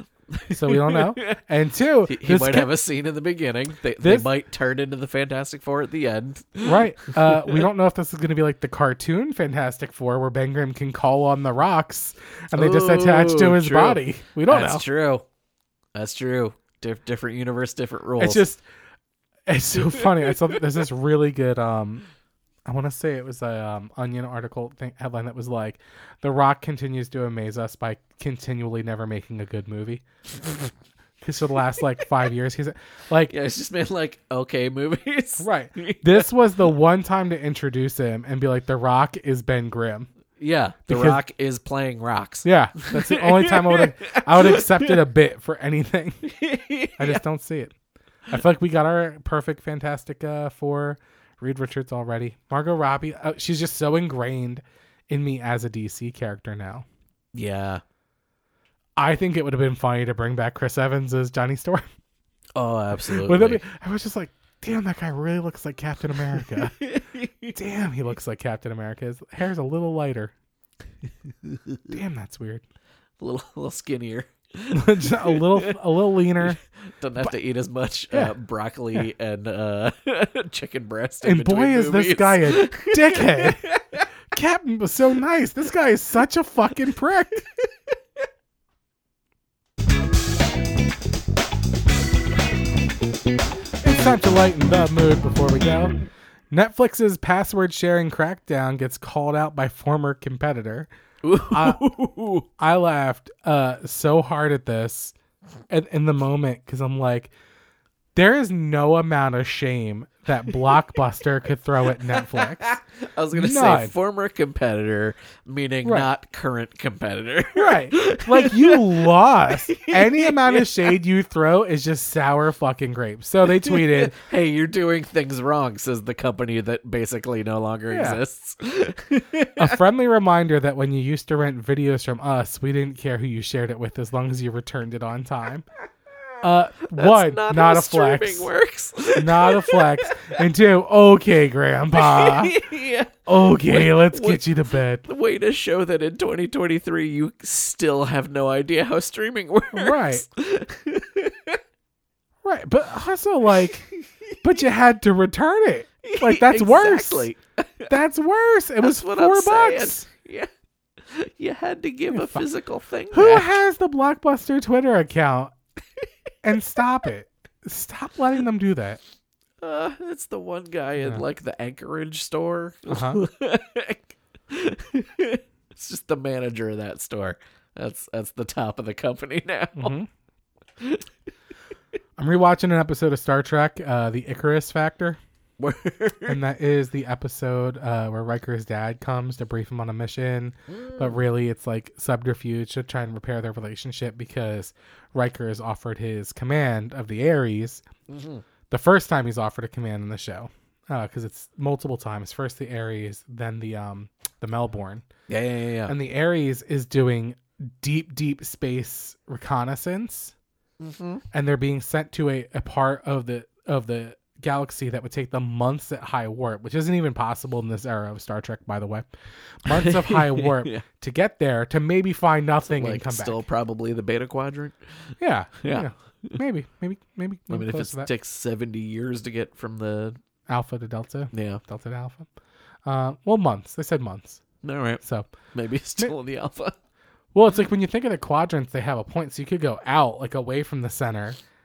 So we don't know. And two, He, he this might ca- have a scene in the beginning. They, This- they might turn into the Fantastic Four at the end. right. Uh, we don't know if this is going to be like the cartoon Fantastic Four where Ben Grimm can call on the rocks and they just attach to Ooh, his true. body. We don't That's know. true. That's true. Dif- different universe, different rules. It's just it's so funny. I saw there's this really good um I want to say it was a um, Onion article thing, headline that was like, "The Rock continues to amaze us by continually never making a good movie." Because for the last like five years, he's like, yeah, it's just been like okay movies. right. This was the one time to introduce him and be like, "The Rock is Ben Grimm." Yeah, The Because- Rock is playing rocks. Yeah, that's the only time I would I would accept it a bit for anything. I just don't see it. I feel like we got our perfect Fantastic uh, for Reed Richards already. Margot Robbie, uh, she's just so ingrained in me as a DC character now. Yeah. I think it would have been funny to bring back Chris Evans as Johnny Storm. Oh, Would that absolutely. be- I was just like, damn, that guy really looks like Captain America. damn, he looks like Captain America. His hair's a little lighter. damn, that's weird. a little, a little skinnier. Just a little, a little leaner. Doesn't have to eat as much Yeah. uh, broccoli and uh, chicken breast. in And boy, between is this movies. guy a dickhead. Captain was so nice. This guy is such a fucking prick. it's time to lighten the mood before we go. Netflix's password sharing crackdown gets called out by former competitor. I, I laughed uh, so hard at this in, in the moment because I'm like, there is no amount of shame that Blockbuster could throw at Netflix. I was gonna say None. former competitor, meaning Right. not current competitor. Right. Like you lost. Any amount of shade you throw is just sour fucking grapes. So they tweeted, hey, you're doing things wrong, says the company that basically no longer Yeah. exists. a friendly reminder that when you used to rent videos from us, we didn't care who you shared it with as long as you returned it on time. Uh one, not, how a flex. streaming works. Not a flex. And two, okay, grandpa. yeah. Okay, let's wait. get you to bed. Way to show that in 2023 you still have no idea how streaming works. Right. Right. But also like but you had to return it. Like that's worse. exactly. That's worse. It was That's what 4 I'm saying. bucks. Yeah. You had to give a physical thing. Who back. has the Blockbuster Twitter account? And stop it. Stop letting them do that. Uh, it's the one guy Yeah. in like the Anchorage store. Uh-huh. it's just the manager of that store. That's that's the top of the company now. I'm rewatching an episode of Star Trek, uh, The Icarus Factor. Word. And that is the episode uh, where Riker's dad comes to brief him on a mission. But really, it's like subterfuge to try and repair their relationship because Riker is offered his command of the Ares the first uh, time he's offered a command in the show. Because it's multiple times. First the Ares, then the um, the Melbourne, Yeah, yeah, yeah. yeah. and the Ares is doing deep, deep space reconnaissance, Mm-hmm. and they're being sent to a, a part of the of the galaxy that would take them months at high warp, which isn't even possible in this era of Star Trek, by the way. Months of high warp Yeah. to get there to maybe find nothing and like come still back. probably the Beta Quadrant. Yeah, Yeah. maybe, maybe, maybe. I maybe mean, if close it to that. takes seventy years to get from the alpha to delta, yeah, delta to alpha. Uh, well, months. They said months. all right, So, maybe it's still in the Alpha. well, it's like when you think of the quadrants, they have a point, so you could go out like away from the center,